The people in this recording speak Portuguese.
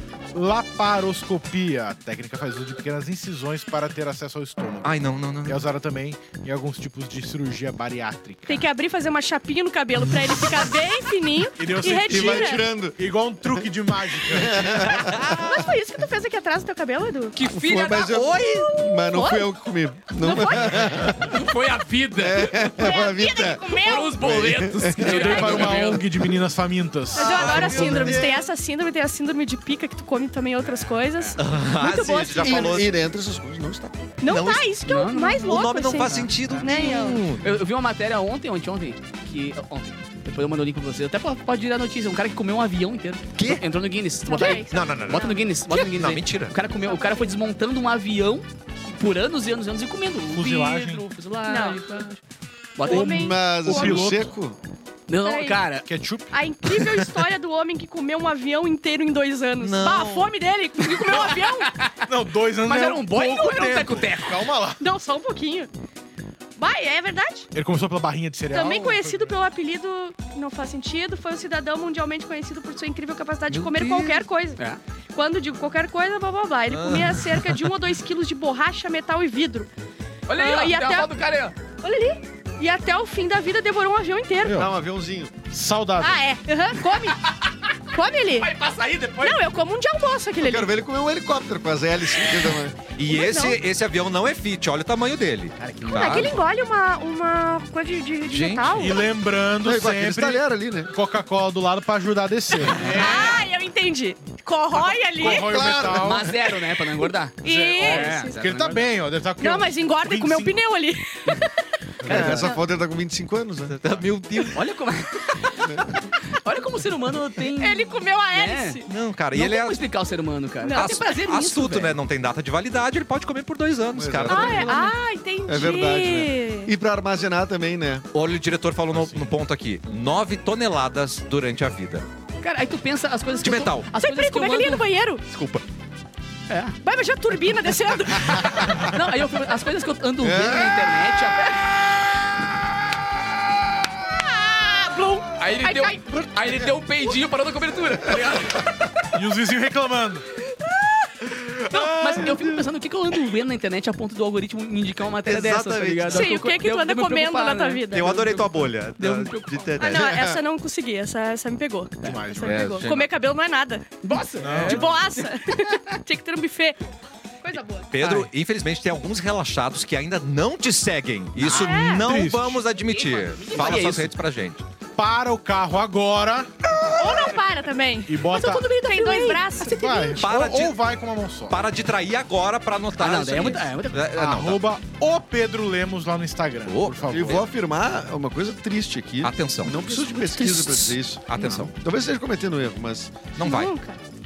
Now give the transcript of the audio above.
laparoscopia. A técnica faz uso de pequenas incisões para ter acesso ao estômago. Ai, não, não, não. E é usada também em alguns tipos de cirurgia bariátrica. Tem que abrir e fazer uma chapinha no cabelo pra ele ficar bem fininho E e, deu sentido, e vai retira. tirando. Igual um truque de mágica. Mas foi isso que tu fez aqui atrás do teu cabelo, Edu? Que filha Foi, mas da... eu- Oi! Mas não fui eu que comi. Não, É, foi Foi a vida. Vida a vida. que comeu! Foram os boletos. Eu dei para uma ONG de meninas famintas. Mas eu adoro as síndromes. Tem essa síndrome, tem a síndrome de pica, que tu come também outras coisas. Ah, Muito sim, boa a gente já E- falou. E dentre essas coisas não está. Não, Não tá, isso que é o mais O louco. nome não assim. faz sentido Nem eu. nenhum. Eu, eu vi uma matéria ontem, ontem, ontem, que. Ontem. Depois eu mando o link pra vocês. Até po- pode ir a notícia. Um cara que comeu um avião inteiro. Quê? Entrou no Guinness. Tu Não, Bota, aí. isso- Não, não, não. não. bota no Guinness. Bota no Guinness. Não, aí. mentira. O cara, comeu, o cara foi desmontando um avião por anos e anos e anos e comendo. Fusilagem. Vidro, fusilagem. Não. pá. Bota aí. Homem. Mas O assim, o piloto. seco, Não, Peraí. cara. Ketchup? A incrível história do homem que comeu um avião inteiro em dois anos. Não. Bah, a fome dele, conseguiu comer um avião. Não, dois anos. Mas é era um boi ou pouco era um tempo. teco-teco? Calma lá. Não, só um pouquinho. Bah, é verdade. Ele começou pela barrinha de cereal. Também conhecido pelo apelido Não Faz Sentido, foi um cidadão mundialmente conhecido por sua incrível capacidade de comer qualquer coisa. É. Quando digo qualquer coisa, blá blá blá. Ele comia cerca de 1 ou 2 quilos de borracha, metal e vidro. Olha aí, Ah, ó, e tem até- a foto do cara aí, ó. Olha ali. E até o fim da vida devorou um avião inteiro. dá um aviãozinho. Saudável. Ah, é. Aham, come. come ali. Vai passar aí depois. Não, eu como um de almoço aquele Eu ali. quero ver ele comer um helicóptero com as hélices. entendeu, mano? é E Mas esse, não. esse avião não é fit, olha o tamanho dele. Como é que ele engole uma, uma coisa de, de, de Gente, metal? E lembrando É igual aqueles sempre, talheres ali, né? Coca-Cola do lado pra ajudar a descer. Ah, eu entendi. Corrói ali. Corrói o Claro. metal. Mas zero, né? Pra não engordar. É, né? Isso. Porque ele tá bem, ó. Deve tá com Não, mas engorda e comeu o 25. pneu ali. Essa foto ele tá com 25 anos, né? É. Meu Deus. Olha como. é. Olha como o ser humano tem. Ele comeu a hélice. Não, cara, e Não tem ele é como explicar o ser humano, cara. Não. Ele tem prazer nisso, astuto, velho. né? Não tem data de validade, ele pode comer por dois anos, Pois cara. é. Tá Ah, é- tranquilo. ah, entendi. É verdade, né? E pra armazenar também, né? Olha, o diretor falou no, no ponto aqui: nove toneladas durante a vida. Cara, aí tu pensa as coisas De que. eu- metal. As Sempre, coisas que como é eu que É. ele ia no ando... banheiro? Desculpa. Vai baixar a turbina descendo. Não, aí eu fico- as coisas que eu ando vendo na internet. a- ah, Blum. Aí ele, Ai, deu, cai. aí ele deu um peidinho parando a cobertura, tá ligado? E os vizinhos reclamando. Não, mas eu fico pensando o que, que eu ando vendo na internet a ponto do algoritmo me indicar uma matéria dessa, tá Exatamente. ligado? Sim, o que é que tu anda comendo na né? tua vida? Eu adorei tua bolha. Deu um da- pouco. de Ah, internet. não, essa eu não consegui. Essa, essa me pegou. Demais, Essa me É, pegou. gente. Comer cabelo não é nada. Nossa! De boaça. Tinha que ter um buffet. Coisa boa. Pedro, infelizmente, tem alguns relaxados que ainda não te seguem. Isso Ah, é? não Triste. vamos admitir. Fala faria suas isso? redes pra gente. Para o carro agora Ou não para também. e bota. Tem dois braços. Vai, Para ou, de- ou vai com uma mão só. Para de trair agora pra anotar. Ah, não, isso daí é aqui. muita- é muita É, é, não, tá. Arroba o Pedro Lemos lá no Instagram, Ô, por favor. E vou afirmar uma coisa triste aqui. Atenção. Não preciso de pesquisa pra dizer isso. Atenção. Talvez esteja cometendo um erro, mas Ah. Não vai. Nunca.